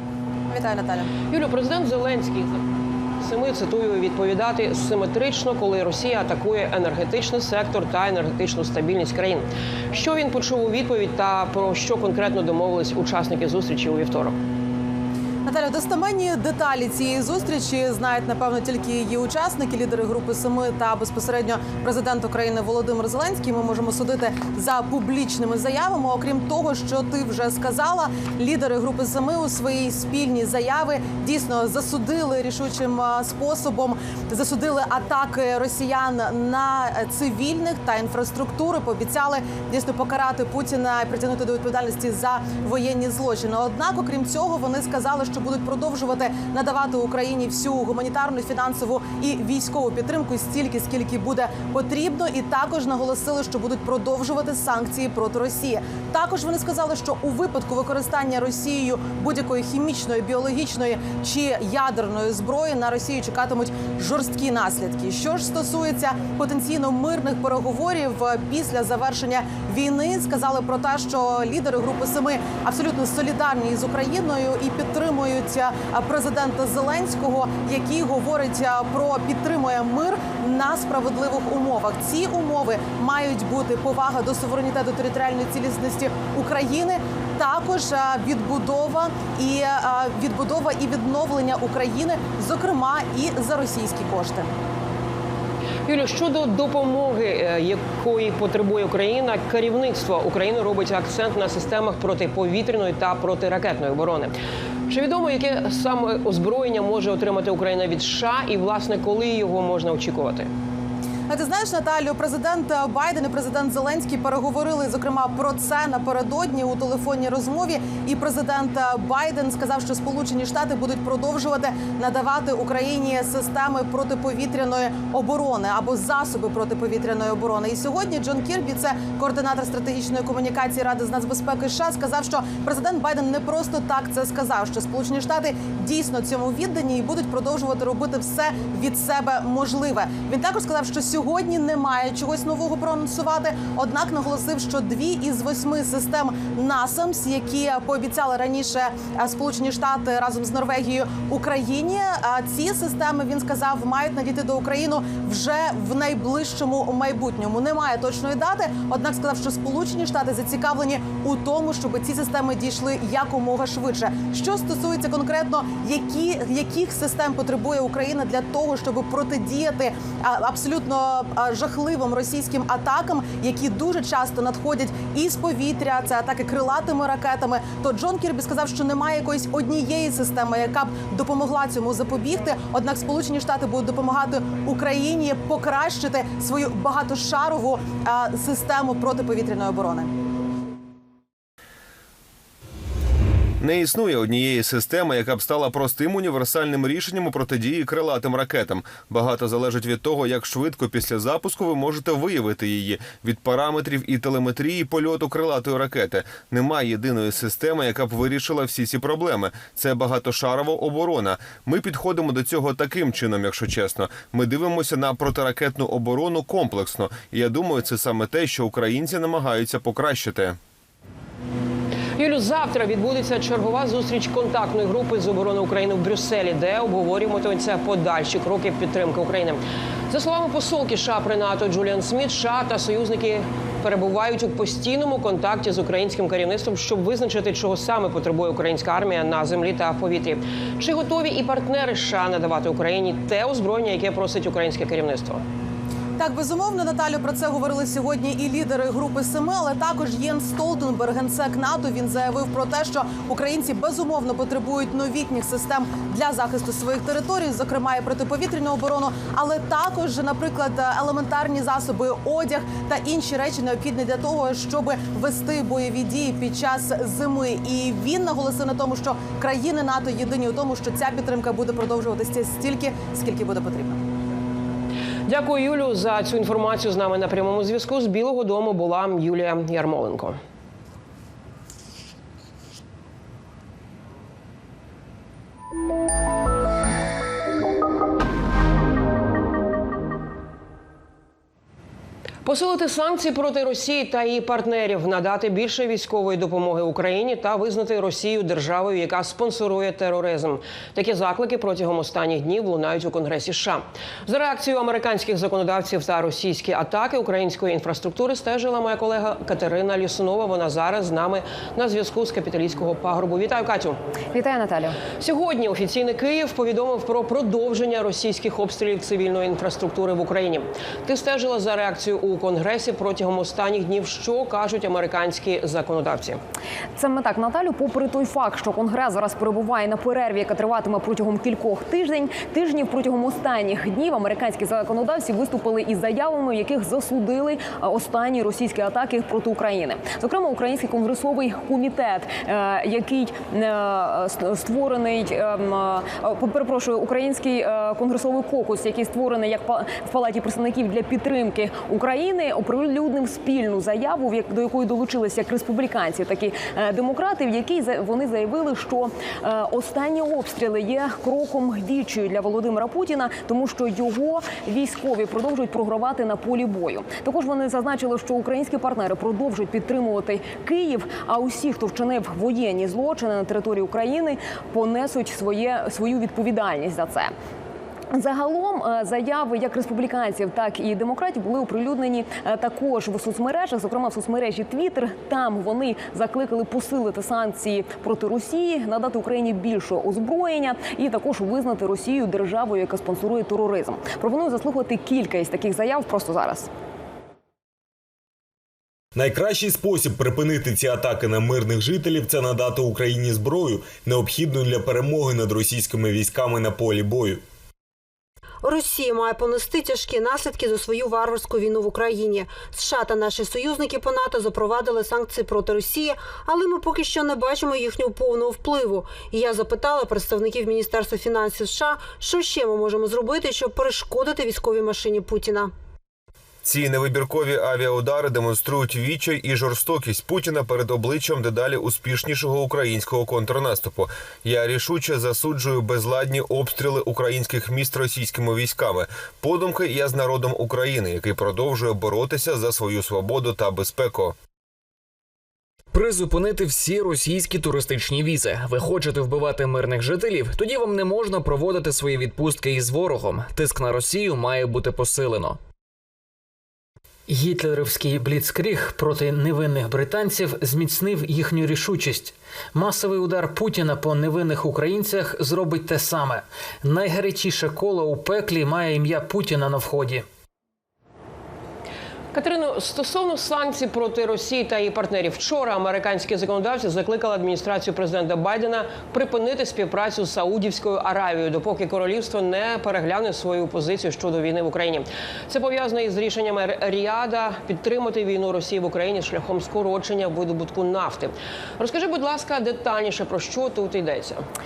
Вітаю, Наталя. Юлю, президент Зеленський семи цитую відповідати симетрично, коли Росія атакує енергетичний сектор та енергетичну стабільність країн. Що він почув у відповідь та про що конкретно домовились учасники зустрічі у вівторок? Наталя, достаменні деталі цієї зустрічі знають напевно тільки її учасники, лідери групи семи та безпосередньо президент України Володимир Зеленський. Ми можемо судити за публічними заявами. Окрім того, що ти вже сказала, лідери групи семи у своїй спільній заяві дійсно засудили рішучим способом, засудили атаки росіян на цивільних та інфраструктури. Пообіцяли дійсно покарати Путіна і притягнути до відповідальності за воєнні злочини. Однак, окрім цього, вони сказали, що будуть продовжувати надавати Україні всю гуманітарну, фінансову і військову підтримку стільки, скільки буде потрібно, і також наголосили, що будуть продовжувати санкції проти Росії. Також вони сказали, що у випадку використання Росією будь-якої хімічної, біологічної чи ядерної зброї на Росію чекатимуть жорсткі наслідки. Що ж стосується потенційно мирних переговорів е, після завершення війни, сказали про те, що лідери групи семи абсолютно солідарні з Україною і підтримують е, президента Зеленського, який говорить е, про підтримує мир на справедливих умовах. Ці умови мають бути повага до суверенітету територіальної цілісності України. Також е, відбудова і відбудова і відновлення України, зокрема і за російські кошти. Юлю, щодо допомоги, якої потребує Україна, керівництво України робить акцент на системах протиповітряної та протиракетної оборони. Чи відомо, яке саме озброєння може отримати Україна від США, і власне коли його можна очікувати? А ти знаєш, Наталю, президент Байден і президент Зеленський переговорили зокрема про це напередодні у телефонній розмові. І президент Байден сказав, що Сполучені Штати будуть продовжувати надавати Україні системи протиповітряної оборони або засоби протиповітряної оборони. І сьогодні Джон Кірбі, це координатор стратегічної комунікації Ради з нацбезпеки США, сказав, що президент Байден не просто так це сказав, що Сполучені Штати дійсно цьому віддані і будуть продовжувати робити все від себе можливе. Він також сказав, що сьогодні немає чогось нового проанонсувати. Однак наголосив, що дві із восьми систем NASAMS, які пообіцяли раніше е, Сполучені Штати разом з Норвегією Україні. а Ці системи він сказав мають надійти до України вже в найближчому майбутньому. Немає точної дати. Однак сказав, що Сполучені Штати зацікавлені у тому, щоб ці системи дійшли якомога швидше. Що стосується конкретно, які яких систем потребує Україна для того, щоб протидіяти абсолютно жахливим російським атакам, які дуже часто надходять із повітря, це атаки крилатими ракетами. То Джон Кірбі сказав, що немає якоїсь однієї системи, яка б допомогла цьому запобігти. Однак Сполучені Штати будуть допомагати Україні покращити свою багатошарову систему протиповітряної оборони. Не існує однієї системи, яка б стала простим універсальним рішенням у протидії крилатим ракетам. Багато залежить від того, як швидко після запуску ви можете виявити її від параметрів і телеметрії польоту крилатої ракети. Немає єдиної системи, яка б вирішила всі ці проблеми. Це багатошарова оборона. Ми підходимо до цього таким чином, якщо чесно. Ми дивимося на протиракетну оборону комплексно. І я думаю, це саме те, що українці намагаються покращити. Юлю, завтра відбудеться чергова зустріч контактної групи з оборони України в Брюсселі, де обговорюватимуться подальші кроки підтримки України. За словами посолки США при НАТО Джуліан Сміт, США та союзники перебувають у постійному контакті з українським керівництвом, щоб визначити, чого саме потребує українська армія на землі та в повітрі. Чи готові і партнери США надавати Україні те озброєння, яке просить українське керівництво? Так, безумовно, Наталю про це говорили сьогодні і лідери групи Семи, але також Єнс Столтенберг, генсек НАТО. Він заявив про те, що українці безумовно потребують новітніх систем для захисту своїх територій, зокрема і протиповітряну оборону, але також, наприклад, елементарні засоби, одяг та інші речі необхідні для того, щоб вести бойові дії під час зими. І він наголосив на тому, що країни НАТО єдині у тому, що ця підтримка буде продовжуватися стільки, скільки буде потрібно. Дякую, Юлю, за цю інформацію. З нами на прямому зв'язку з Білого Дому була Юлія Ярмоленко. Посилити санкції проти Росії та її партнерів, надати більше військової допомоги Україні та визнати Росію державою, яка спонсорує тероризм. Такі заклики протягом останніх днів лунають у Конгресі. США. за реакцією американських законодавців та російські атаки української інфраструктури стежила моя колега Катерина Лісунова. Вона зараз з нами на зв'язку з капіталійського пагорбу. Вітаю, Катю. Вітаю, Наталю. Сьогодні офіційний Київ повідомив про продовження російських обстрілів цивільної інфраструктури в Україні. Ти стежила за реакцією у конгресі протягом останніх днів. Що кажуть американські законодавці? Саме так, Наталю, попри той факт, що конгрес зараз перебуває на перерві, яка триватиме протягом кількох тиждень, тижнів протягом останніх днів американські законодавці виступили із заявами, в яких засудили останні російські атаки проти України. Зокрема, український конгресовий комітет, е, який е, створений, е, перепрошую, український е, конгресовий кокус, який створений як в палаті представників для підтримки України, оприлюднив спільну заяву, до якої долучилися як республіканці, так і е, демократи, в якій вони заявили, що е, останні обстріли є кроком відчаю для Володимира Путіна, тому що його військові продовжують програвати на полі бою. Також вони зазначили, що українські партнери продовжують підтримувати Київ. А усі, хто вчинив воєнні злочини на території України, понесуть своє свою відповідальність за це. Загалом е, заяви як республіканців, так і демократів були оприлюднені е, також в соцмережах, зокрема в соцмережі Twitter. Там вони закликали посилити санкції проти Росії, надати Україні більше озброєння і також визнати Росію державою, яка спонсорує тероризм. Пропоную заслухати кілька із таких заяв просто зараз. Найкращий спосіб припинити ці атаки на мирних жителів це надати Україні зброю, необхідну для перемоги над російськими військами на полі бою. Росія має понести тяжкі наслідки за свою варварську війну в Україні. США та наші союзники по НАТО запровадили санкції проти Росії, але ми поки що не бачимо їхнього повного впливу. І я запитала представників Міністерства фінансів США, що ще ми можемо зробити, щоб перешкодити військовій машині Путіна. Ці невибіркові авіаудари демонструють відчай і жорстокість Путіна перед обличчям дедалі успішнішого українського контрнаступу. Я рішуче засуджую безладні обстріли українських міст російськими військами. Подумки я з народом України, який продовжує боротися за свою свободу та безпеку. Призупинити всі російські туристичні візи. Ви хочете вбивати мирних жителів? Тоді вам не можна проводити свої відпустки із ворогом. Тиск на Росію має бути посилено. Гітлерівський бліцкріг проти невинних британців зміцнив їхню рішучість. Масовий удар Путіна по невинних українцях зробить те саме. Найгарячіше коло у пеклі має ім'я Путіна на вході. Катерино, стосовно санкцій проти Росії та її партнерів, вчора американські законодавці закликали адміністрацію президента Байдена припинити співпрацю з Саудівською Аравією, допоки королівство не перегляне свою позицію щодо війни в Україні. Це пов'язано із рішеннями Ріада підтримати війну Росії в Україні шляхом скорочення видобутку нафти. Розкажи, будь ласка, детальніше про що тут йдеться.